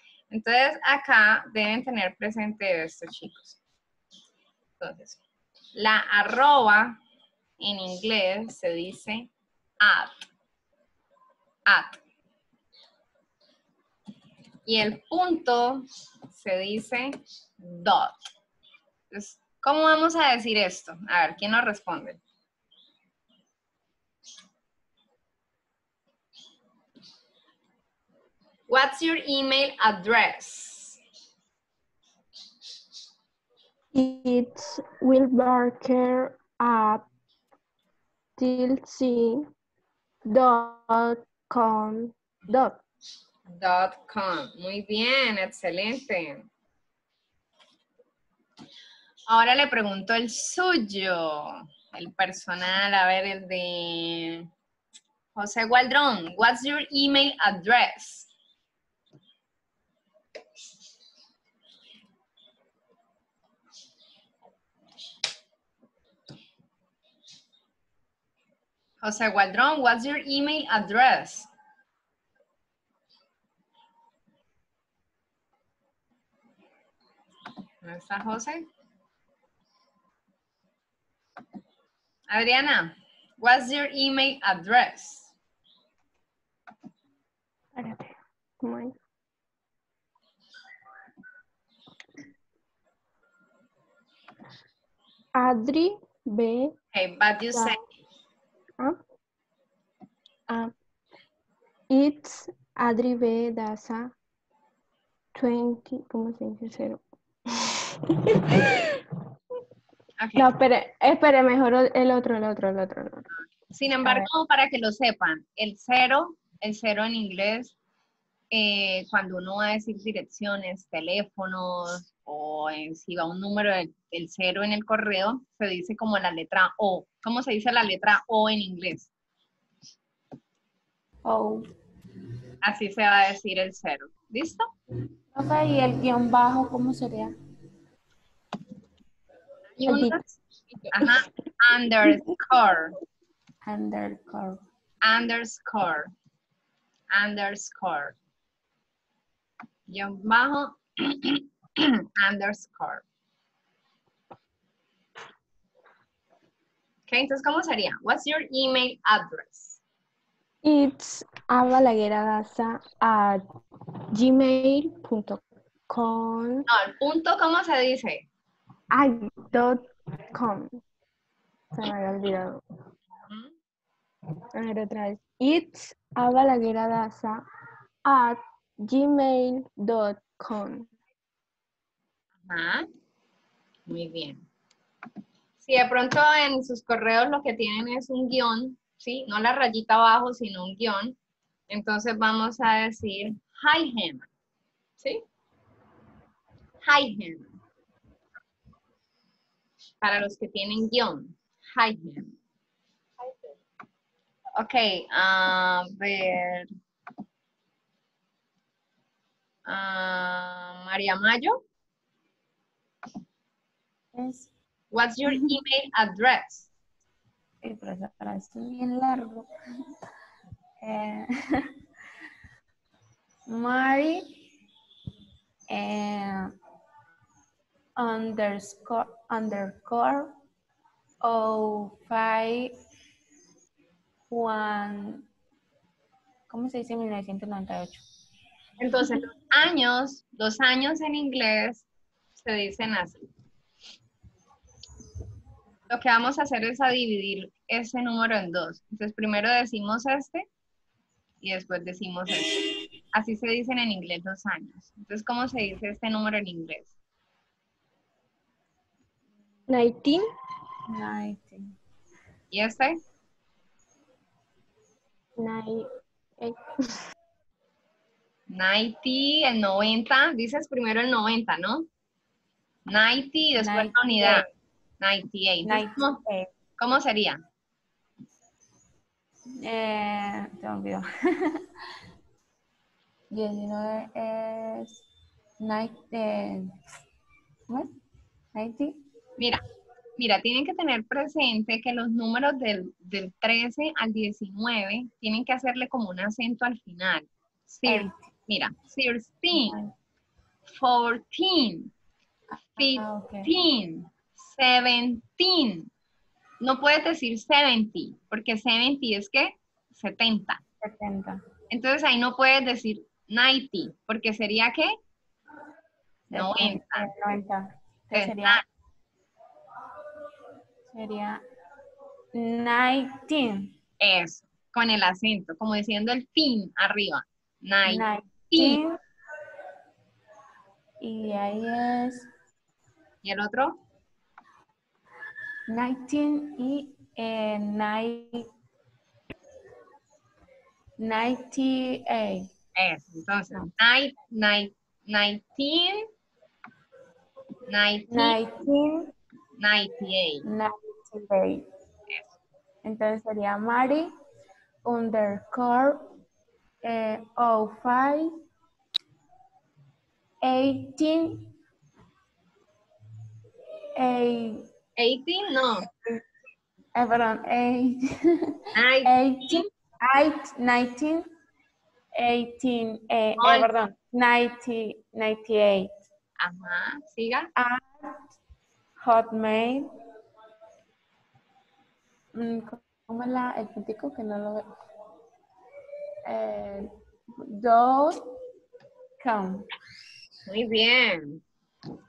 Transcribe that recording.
Entonces acá deben tener presente esto, chicos. Entonces, la arroba en inglés se dice at. At. Y el punto se dice dot. Entonces, ¿cómo vamos a decir esto? A ver, ¿quién nos responde? What's your email address? It's Will Barker at dot. Dot com. Muy bien, excelente. Ahora le pregunto el suyo, el personal, a ver, el de José Gualdrón. What's your email address? José Gualdrón, what's your email address? ¿No está José? Adriana, what's your email address? Espérate, ¿cómo? Adri B. Okay, but you say Ah, ah, it's Adri B. Daza 20, ¿cómo se dice cero? okay. No, espere, espere, mejor el otro, el otro, el otro, el otro. Sin embargo, para que lo sepan, el cero, el cero en inglés, eh, cuando uno va a decir direcciones, teléfonos o en, si va un número del, del cero en el correo, se dice como la letra O. ¿Cómo se dice la letra O en inglés? Oh. Así se va a decir el cero. ¿Listo? Ok, y el guion bajo, ¿cómo sería? Y una- ajá, underscore, Underscore. underscore, underscore. Guión bajo, underscore. Ok, entonces, ¿cómo sería? What's your email address? It's abalagueradaza at gmail.com. No, el punto, ¿cómo se dice? Ay, dot com. Se me había olvidado. A ver, otra vez. It's abalagueradaza at gmail.com. Muy bien. Si de pronto en sus correos lo que tienen es un guion, ¿sí? No la rayita abajo, sino un guion. Entonces vamos a decir hi Hannah, ¿sí? Hi Hannah. Para los que tienen guion, hi Hannah. Ok, a ver. Ah, María Mayo. Es, What's your email address? sí, pero esa frase es bien largo. Eh, Mari eh, underscore underscore o five one ¿cómo se dice 1998? Entonces, los años, los años en inglés se dicen así. Lo que vamos a hacer es a dividir ese número en dos. Entonces, primero decimos este y después decimos este. así se dicen en inglés los años. Entonces, ¿cómo se dice este número en inglés? 19, 19. ¿Y este? 98, 90, el 90. Dices primero el 90, ¿no? 90 y después la 98. unidad. 98. Entonces, ¿cómo, 98. cómo sería? Eh, te olvidó. 19 es 90. eh, ¿cómo es? 90. Mira, mira, tienen que tener presente que los números del, del 13 al 19 tienen que hacerle como un acento al final. Sir- mira, 13, 14, Ah, ok. 15, 17. No puedes decir 70, porque 70 es que 70. 70. Entonces ahí no puedes decir 90, porque sería que 90. Eh, 90. Es Entonces sería, sería 19. Eso, con el acento, como diciendo el fin arriba. 90. 19. Y ahí es ¿Y el otro? 19 y eh, 9 98. Eso, entonces, 19, 19, 19, 98. 98. Entonces sería Mari underscore eh, 05 18 eh, 18, no. eh, perdón, eh, Nine, 18 eight- 19 18 eh, eh, perdón 90 98 Ajá, siga. Hotmail. Mm, ¿Cómo es la, el puntico que no lo veo? Eh, dot com. Muy bien.